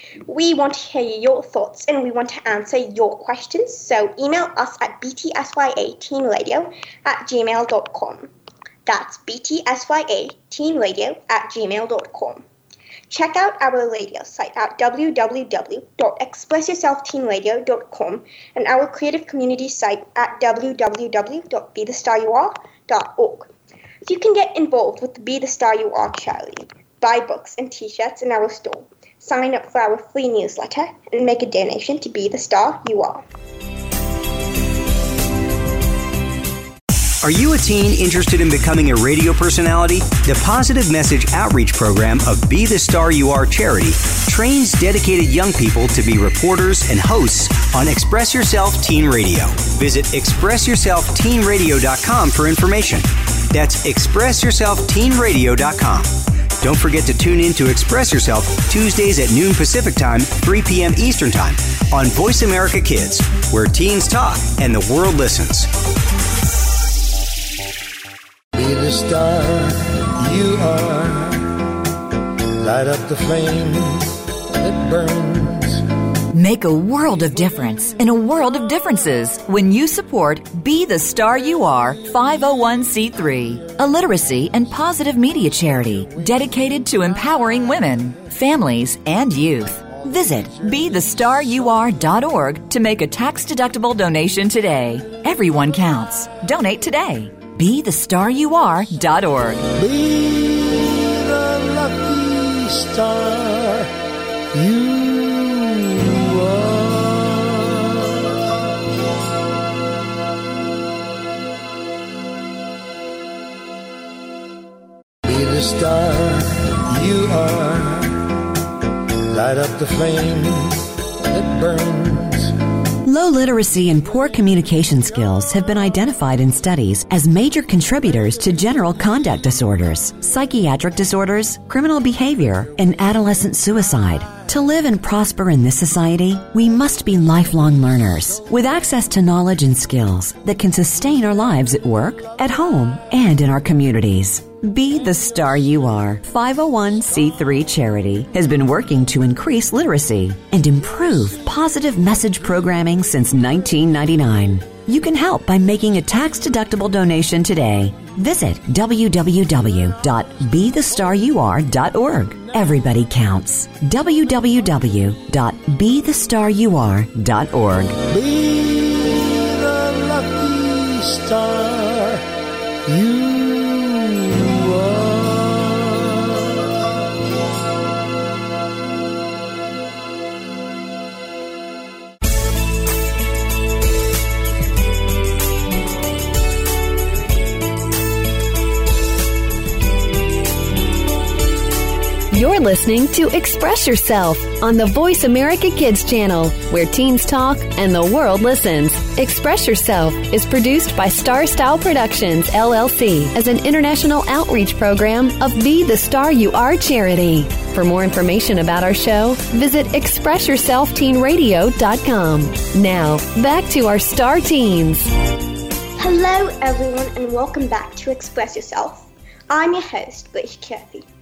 We want to hear your thoughts and we want to answer your questions, so email us at btsya at gmail.com. That's btsya at gmail.com. Check out our radio site at www.expressyourselfteenradio.com and our creative community site at You can get involved with the Be the Star You Are charity, buy books and t-shirts in our store, sign up for our free newsletter, and make a donation to Be the Star You Are. Are you a teen interested in becoming a radio personality? The Positive Message Outreach Program of Be the Star You Are charity trains dedicated young people to be reporters and hosts on Express Yourself Teen Radio. Visit expressyourselfteenradio.com for information. That's expressyourselfteenradio.com. Don't forget to tune in to Express Yourself Tuesdays at noon Pacific Time, 3 p.m. Eastern Time on Voice America Kids, where teens talk and the world listens. Be the star you are. Light up the flame that burns. Make a world of difference in a world of differences when you support Be the Star You Are 501c3, a literacy and positive media charity dedicated to empowering women, families, and youth. Visit BeTheStarYouAre.org to make a tax deductible donation today. Everyone counts. Donate today. BeTheStarYouAre.org. Be the lucky star you star you are. Light up the flame that burns. Low literacy and poor communication skills have been identified in studies as major contributors to general conduct disorders, psychiatric disorders, criminal behavior, and adolescent suicide. To live and prosper in this society, we must be lifelong learners with access to knowledge and skills that can sustain our lives at work, at home, and in our communities. Be the Star You Are 501c3 charity has been working to increase literacy and improve positive message programming since 1999. You can help by making a tax deductible donation today. Visit www.bethestaryouare.org. Everybody counts. www.bethestaryouare.org. Be the lucky star you listening to Express Yourself on the Voice America Kids channel, where teens talk and the world listens. Express Yourself is produced by Star Style Productions, LLC, as an international outreach program of Be the Star You Are charity. For more information about our show, visit ExpressYourselfTeenRadio.com. Now, back to our Star Teens. Hello, everyone, and welcome back to Express Yourself. I'm your host, Grace Kirby.